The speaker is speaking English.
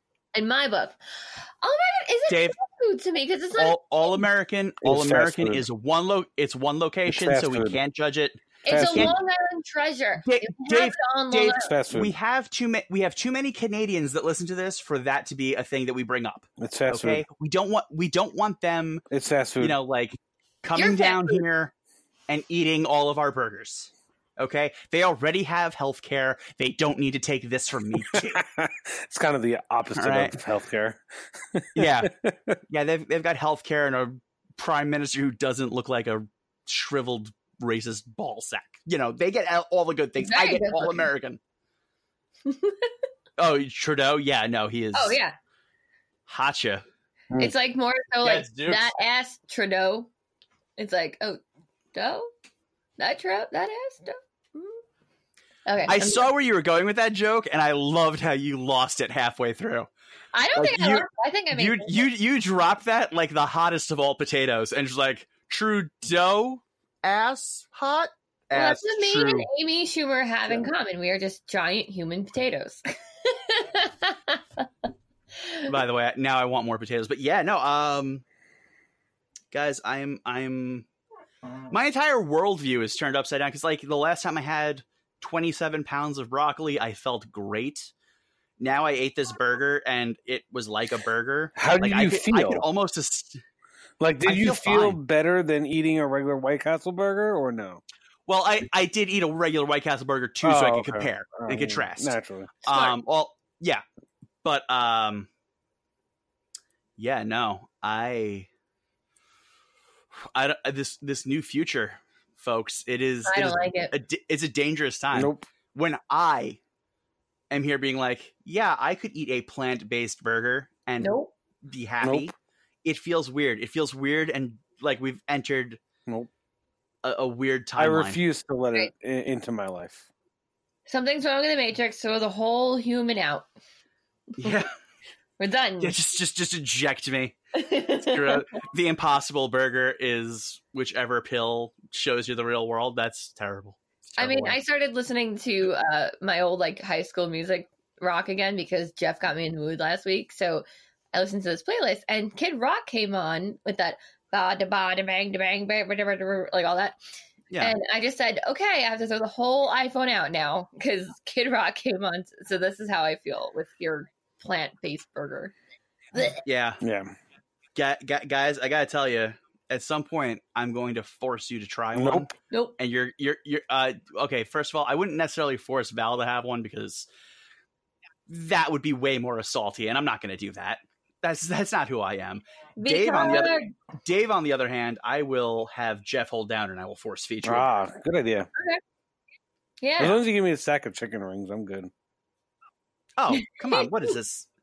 In my book. Oh my god, is it Dave, food to me? Because it's not. all, all American, all fast American food. is one lo- It's one location, fast so we food. can't judge it. it's a fast food. Long Island treasure. Da- It Dave- happened on Long Dave- Island. It's fast food. We have too many. We have too many Canadians that listen to this for that to be a thing that we bring up. it's fast okay, food. we don't want we don't want them, It's fast food. you know, like You're coming fat down food. here and eating all of our burgers. Okay, they already have health care. They don't need to take this from me too. it's kind of the opposite Alright. of healthcare. yeah, yeah, they've they've got health care and a prime minister who doesn't look like a shriveled racist ball sack. You know, they get all- all the good things. I Very get good all looking. American. oh, Trudeau, yeah, no, he is. Oh yeah, Hotcha. Mm. it's like more so Yeah, like it's Dukes. that ass Trudeau. It's like oh, Trudeau, that Trudeau, that ass Trudeau. Mm. Okay, I I'm- saw where you were going with that joke, and I loved how you lost it halfway through. I don't like, think I. you- lost. I think I made. You it. you you dropped that like the hottest of all potatoes, and just like Trudeau ass hot Well, ass that's what me true. and Amy Schumer have in common. We are just giant human potatoes. By the way, now I want more potatoes. But yeah, no, um, guys, I'm I'm my entire worldview is turned upside down because like the last time I had 27 pounds of broccoli, I felt great. Now I ate this burger and it was like a burger. How did Like you I could, feel? I could almost. as- like, did I you feel feel fine. better than eating a regular White Castle burger or no? Well, I, I did eat a regular White Castle burger too, so Oh, I could okay. compare I and mean, contrast. Um, Naturally. Smart. Um, well, yeah, but um, yeah, no, I, I don't- uh, this this new future, folks, it is, I it don't is like it. a, di- it's a dangerous time Nope. when I am here being like, yeah, I could eat a plant based burger and Nope. be happy. Nope. It feels weird. It feels weird, and like we've entered Nope. a, a weird timeline. I refuse to let it Right. i- into my life. Something's wrong with the Matrix. Throw the whole human out. Yeah. We're done. Yeah, just just just eject me. Grow- the impossible burger is whichever pill shows you the real world. That's terrible. It's I mean, terrible. I started listening to uh, my old like high school music rock again because Jeff got me in the mood last week. So I listened to this playlist, and Kid Rock came on with that ba da ba da bang da bang bang ba da ba da ba, like all that. yeah. And I just said, okay, I have to throw the whole iPhone out now because Kid Rock came on. So this is how I feel with your plant based burger. yeah, Yeah. Ga- ga- guys, I gotta tell you, at some point, I'm going to force you to try one. Nope. Nope. And you're you're you're uh okay. First of all, I wouldn't necessarily force Val to have one because that would be way more assaulty, and I'm not going to do that. That's that's not who I am. Because Dave on the other- Dave, on the other hand, I will have Jeff hold down and I will force feed you. Ah, good idea. As yeah, long as you give me a stack of chicken rings, I'm good. Oh, come on. What is this?